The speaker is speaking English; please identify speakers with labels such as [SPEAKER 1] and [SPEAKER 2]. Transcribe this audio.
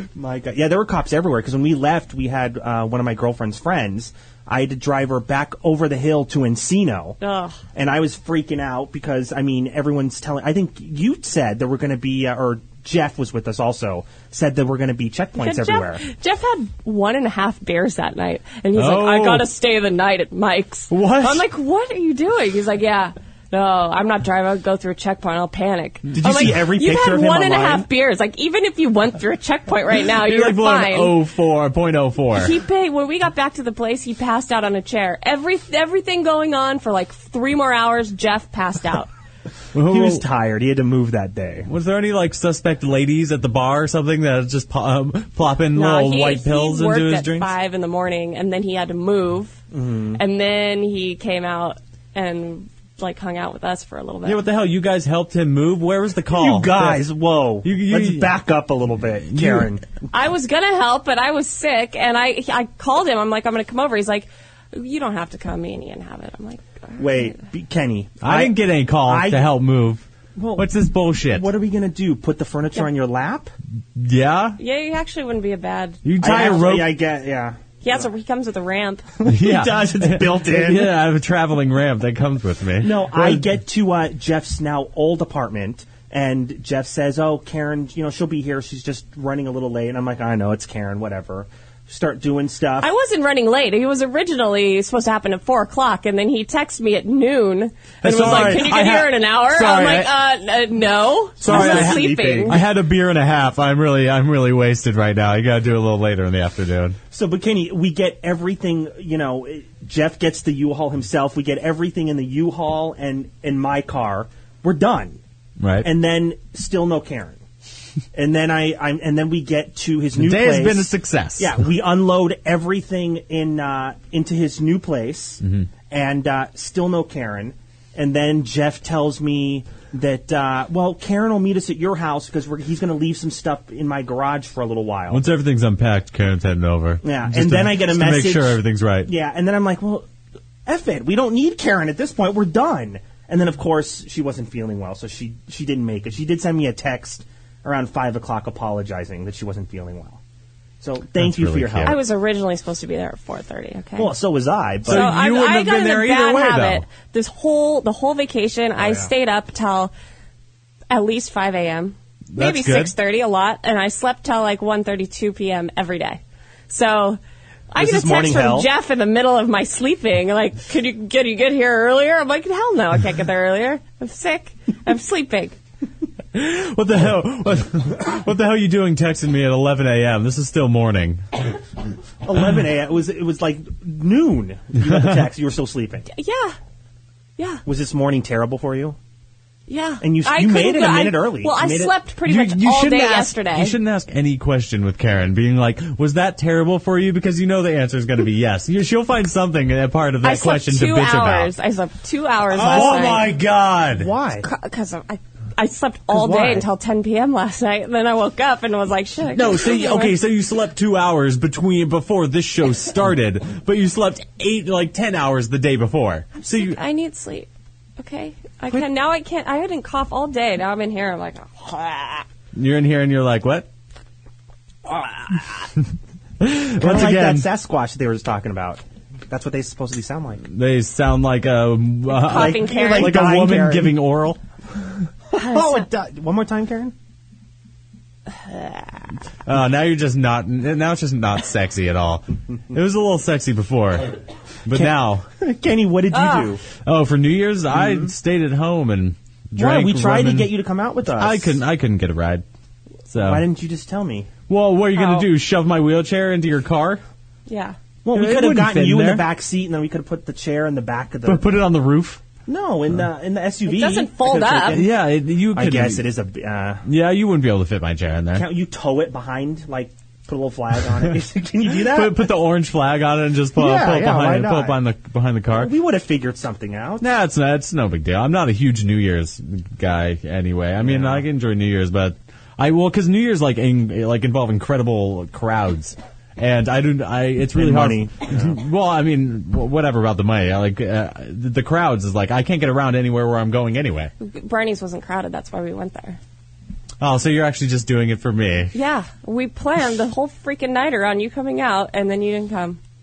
[SPEAKER 1] My God, yeah, there were cops everywhere. Because when we left, we had uh, one of my girlfriend's friends. I had to drive her back over the hill to Encino,
[SPEAKER 2] Ugh.
[SPEAKER 1] and I was freaking out because I mean everyone's telling. I think you said there were going to be, uh, or Jeff was with us also said there were going to be checkpoints
[SPEAKER 2] Jeff,
[SPEAKER 1] everywhere.
[SPEAKER 2] Jeff had one and a half beers that night, and he's
[SPEAKER 3] Oh.
[SPEAKER 2] like, "I gotta stay the night at Mike's."
[SPEAKER 3] What?
[SPEAKER 2] I'm like, "What are you doing?" He's like, "Yeah, no, I'm not driving. I'll go through a checkpoint. I'll panic." Did
[SPEAKER 1] you see every
[SPEAKER 2] You've
[SPEAKER 1] picture
[SPEAKER 2] had
[SPEAKER 1] of him
[SPEAKER 2] one and a
[SPEAKER 1] online?"
[SPEAKER 2] half beers. Like, even if you went through a checkpoint right now,
[SPEAKER 3] He
[SPEAKER 2] you're
[SPEAKER 3] like
[SPEAKER 2] fine.
[SPEAKER 3] oh four point oh four.
[SPEAKER 2] He paid when we got back to the place. He passed out on a chair. Every everything going on for like three more hours. Jeff passed out.
[SPEAKER 1] He was tired. He had to move that day.
[SPEAKER 3] Was there any like suspect ladies at the bar or something that was just po- um, plopping
[SPEAKER 2] No,
[SPEAKER 3] little
[SPEAKER 2] he-
[SPEAKER 3] white pills
[SPEAKER 2] he worked
[SPEAKER 3] into his
[SPEAKER 2] at
[SPEAKER 3] drinks? Mm-hmm.
[SPEAKER 2] Five in the morning, and then he had to move, and then he came out and like hung out with us for a little bit.
[SPEAKER 3] Yeah, what the hell? You guys helped him move. Where was the
[SPEAKER 2] Oh,
[SPEAKER 3] call?
[SPEAKER 1] you guys, whoa!
[SPEAKER 3] You- you-
[SPEAKER 1] Let's back up a little bit, Karen.
[SPEAKER 2] I was gonna help, but I was sick, and I he- I called him. I'm like, I'm gonna come over. He's like, you don't have to come. Ian and have it. I'm like, all right.
[SPEAKER 1] Wait, be- Kenny.
[SPEAKER 3] I, didn't get any call
[SPEAKER 1] I-
[SPEAKER 3] to help move. What's this bullshit?
[SPEAKER 1] What are we gonna do? Put the furniture on your lap?
[SPEAKER 3] yeah,
[SPEAKER 2] Yeah, you actually wouldn't be a bad.
[SPEAKER 3] you
[SPEAKER 1] I
[SPEAKER 3] tie a
[SPEAKER 1] actually-
[SPEAKER 3] rope.
[SPEAKER 1] I get. Yeah.
[SPEAKER 2] He has a, he comes with a ramp.
[SPEAKER 3] yeah.
[SPEAKER 1] It does. It's built in.
[SPEAKER 3] Yeah, I have a traveling ramp that comes with me.
[SPEAKER 1] No,
[SPEAKER 3] Where-
[SPEAKER 1] I get to uh, Jeff's now old apartment, and Jeff says, "Oh, Karen, you know she'll be here. She's just running a little late." And I'm like, "I know it's Karen. Whatever." Start doing stuff.
[SPEAKER 2] I wasn't running late. He was originally supposed to happen at four o'clock, and then he texted me at noon and was
[SPEAKER 3] sorry,
[SPEAKER 2] like, "Can you
[SPEAKER 3] I
[SPEAKER 2] get
[SPEAKER 3] ha-
[SPEAKER 2] here in an hour?"
[SPEAKER 3] sorry,
[SPEAKER 2] I'm like, uh, n- "No,
[SPEAKER 3] Sorry,
[SPEAKER 2] I'm
[SPEAKER 3] I ha-
[SPEAKER 2] still sleeping."
[SPEAKER 3] I had a beer and a half. I'm really, I'm really wasted right now. I gotta do it a little later in the afternoon.
[SPEAKER 1] so, but Kenny, we get everything. You know, Jeff gets the U-Haul himself. We get everything in the U-Haul and in my car. We're done.
[SPEAKER 3] Right.
[SPEAKER 1] And then still no Karen. and then I, I'm, and then we get to his new
[SPEAKER 3] Today
[SPEAKER 1] place.
[SPEAKER 3] has been a success.
[SPEAKER 1] Yeah, we unload everything in uh, into his new place,
[SPEAKER 3] Mm-hmm.
[SPEAKER 1] and uh, still no Karen. And then Jeff tells me that uh, well, Karen will meet us at your house because we're, he's going to leave some stuff in my garage for a little while.
[SPEAKER 3] Once everything's unpacked, Karen's heading over.
[SPEAKER 1] Yeah,
[SPEAKER 3] Just
[SPEAKER 1] and
[SPEAKER 3] to-
[SPEAKER 1] then I get a
[SPEAKER 3] just To
[SPEAKER 1] message-
[SPEAKER 3] make sure everything's right.
[SPEAKER 1] Yeah, and then I'm like, well, F it. We don't need Karen at this point. We're done. And then, of course, she wasn't feeling well, so she, she didn't make it. She did send me a text around 5 o'clock apologizing that she wasn't feeling well. So thank
[SPEAKER 3] That's
[SPEAKER 1] you for
[SPEAKER 3] really
[SPEAKER 1] your
[SPEAKER 3] cute.
[SPEAKER 1] help.
[SPEAKER 2] I was originally supposed to be there at 4:30. Okay.
[SPEAKER 1] well, so was I, but
[SPEAKER 2] so
[SPEAKER 3] you
[SPEAKER 2] I,
[SPEAKER 3] wouldn't
[SPEAKER 2] I
[SPEAKER 3] have
[SPEAKER 2] got
[SPEAKER 3] been
[SPEAKER 2] in
[SPEAKER 3] there
[SPEAKER 2] a
[SPEAKER 3] either
[SPEAKER 2] bad
[SPEAKER 3] way,
[SPEAKER 2] habit.
[SPEAKER 3] though.
[SPEAKER 2] This whole the whole vacation,
[SPEAKER 1] Oh,
[SPEAKER 2] I stayed up till at least 5 a.m. Maybe
[SPEAKER 3] That's good.
[SPEAKER 2] 6:30 a lot, and I slept till like 1:30, 2 p.m. every day. So. I
[SPEAKER 1] This
[SPEAKER 2] get a
[SPEAKER 1] is
[SPEAKER 2] text
[SPEAKER 1] morning
[SPEAKER 2] from
[SPEAKER 1] hell.
[SPEAKER 2] Jeff in the middle of my sleeping. Like, could you get you get here earlier? I'm like, hell no, I can't get there earlier. I'm sick. I'm sleeping.
[SPEAKER 3] What the hell? What, what the hell are you doing texting me at 11 a.m.? This is still morning.
[SPEAKER 1] 11 a.m. It was it was like noon. You got the text. You were still sleeping.
[SPEAKER 2] Yeah, yeah.
[SPEAKER 1] Was this morning terrible for you?
[SPEAKER 2] Yeah,
[SPEAKER 1] And you-
[SPEAKER 2] I
[SPEAKER 1] you made
[SPEAKER 2] couldn't
[SPEAKER 1] it a
[SPEAKER 2] go- I-
[SPEAKER 1] minute early.
[SPEAKER 2] Well,
[SPEAKER 1] You
[SPEAKER 2] I
[SPEAKER 1] made it-
[SPEAKER 2] slept pretty
[SPEAKER 3] you,
[SPEAKER 2] much
[SPEAKER 3] you
[SPEAKER 2] all
[SPEAKER 3] shouldn't
[SPEAKER 2] day
[SPEAKER 3] ask,
[SPEAKER 2] yesterday.
[SPEAKER 3] You shouldn't ask any question with Karen, being like, "Was that terrible for you?" Because you know the answer is going to be yes. You, she'll find something in that part of that
[SPEAKER 2] I slept
[SPEAKER 3] question
[SPEAKER 2] two
[SPEAKER 3] to bitch
[SPEAKER 2] hours.
[SPEAKER 3] about.
[SPEAKER 2] I slept two hours
[SPEAKER 3] oh
[SPEAKER 2] last
[SPEAKER 3] my
[SPEAKER 2] night.
[SPEAKER 3] god!
[SPEAKER 1] Why?
[SPEAKER 2] Because I, I slept all
[SPEAKER 1] why?
[SPEAKER 2] day until 10 p.m. last night. And then I woke up and was like, shit. I
[SPEAKER 3] No,
[SPEAKER 2] can't
[SPEAKER 3] so
[SPEAKER 2] sleep
[SPEAKER 3] you,
[SPEAKER 2] anymore.
[SPEAKER 3] okay, so you slept two hours between before this show started, but you slept eight, like ten hours the day before. So you,
[SPEAKER 2] I need sleep. Okay, I can now. I can't. I didn't cough all day. Now I'm in here. I'm like, "Ah."
[SPEAKER 3] you're in here and you're like, what? Once
[SPEAKER 1] like
[SPEAKER 3] again,
[SPEAKER 1] that Sasquatch they were just talking about. That's what they supposedly sound like.
[SPEAKER 3] they sound like a uh,
[SPEAKER 2] coughing
[SPEAKER 3] like,
[SPEAKER 2] Karen.
[SPEAKER 3] like a
[SPEAKER 1] Dying
[SPEAKER 3] woman
[SPEAKER 1] Karen.
[SPEAKER 3] giving oral.
[SPEAKER 1] Oh, it does. One more time, Karen.
[SPEAKER 3] Uh, now you're just not. Now it's just not sexy at all. It was a little sexy before, but now,
[SPEAKER 1] Kenny, what did you
[SPEAKER 2] Ah.
[SPEAKER 1] do?
[SPEAKER 3] oh, for New Year's, I stayed at home and
[SPEAKER 1] Why?
[SPEAKER 3] drank.
[SPEAKER 1] Mm-hmm. We tried
[SPEAKER 3] rum
[SPEAKER 1] to
[SPEAKER 3] and-
[SPEAKER 1] get you to come out with us.
[SPEAKER 3] I couldn't. I couldn't get a ride. So
[SPEAKER 1] Why didn't Oh. you just tell me?
[SPEAKER 3] Well, what are you going
[SPEAKER 2] How?
[SPEAKER 3] to do? Shove my wheelchair into your car?
[SPEAKER 2] yeah.
[SPEAKER 1] Well, we
[SPEAKER 3] It
[SPEAKER 1] could have
[SPEAKER 3] wouldn't
[SPEAKER 1] gotten
[SPEAKER 3] fit
[SPEAKER 1] you in the
[SPEAKER 3] there.
[SPEAKER 1] back seat, and then we could have put the chair in the back of the.
[SPEAKER 3] But put it on the roof?
[SPEAKER 1] no, in the in the SUV.
[SPEAKER 2] It doesn't
[SPEAKER 1] I could've
[SPEAKER 2] fold up.
[SPEAKER 1] taken-
[SPEAKER 3] Yeah, it, you could.
[SPEAKER 1] I guess it is a. Uh,
[SPEAKER 3] Yeah, you wouldn't be able to fit my chair in there.
[SPEAKER 1] can't you tow it behind? Like put a little flag on it. Can you do that?
[SPEAKER 3] Put, put the orange flag on it and just pull,
[SPEAKER 1] Yeah,
[SPEAKER 3] pull, it
[SPEAKER 1] yeah, why
[SPEAKER 3] behind, pull it
[SPEAKER 1] not?
[SPEAKER 3] behind the behind the car.
[SPEAKER 1] we would have figured something out.
[SPEAKER 3] Nah, it's not, it's no big deal. I'm not a huge New Year's guy anyway. I mean, I can enjoy New Year's, but I well, because New Year's like in, like involve incredible crowds. And I don't. I. It's really
[SPEAKER 1] And
[SPEAKER 3] hard.
[SPEAKER 1] money.
[SPEAKER 3] well, I mean, wh- whatever about the money. I Like uh, the the crowds is like I can't get around anywhere where I'm going anyway.
[SPEAKER 2] Barney's wasn't crowded. That's why we went there.
[SPEAKER 3] Oh, so you're actually just doing it for me?
[SPEAKER 2] Yeah, we planned the whole freaking night around you coming out, and then you didn't come.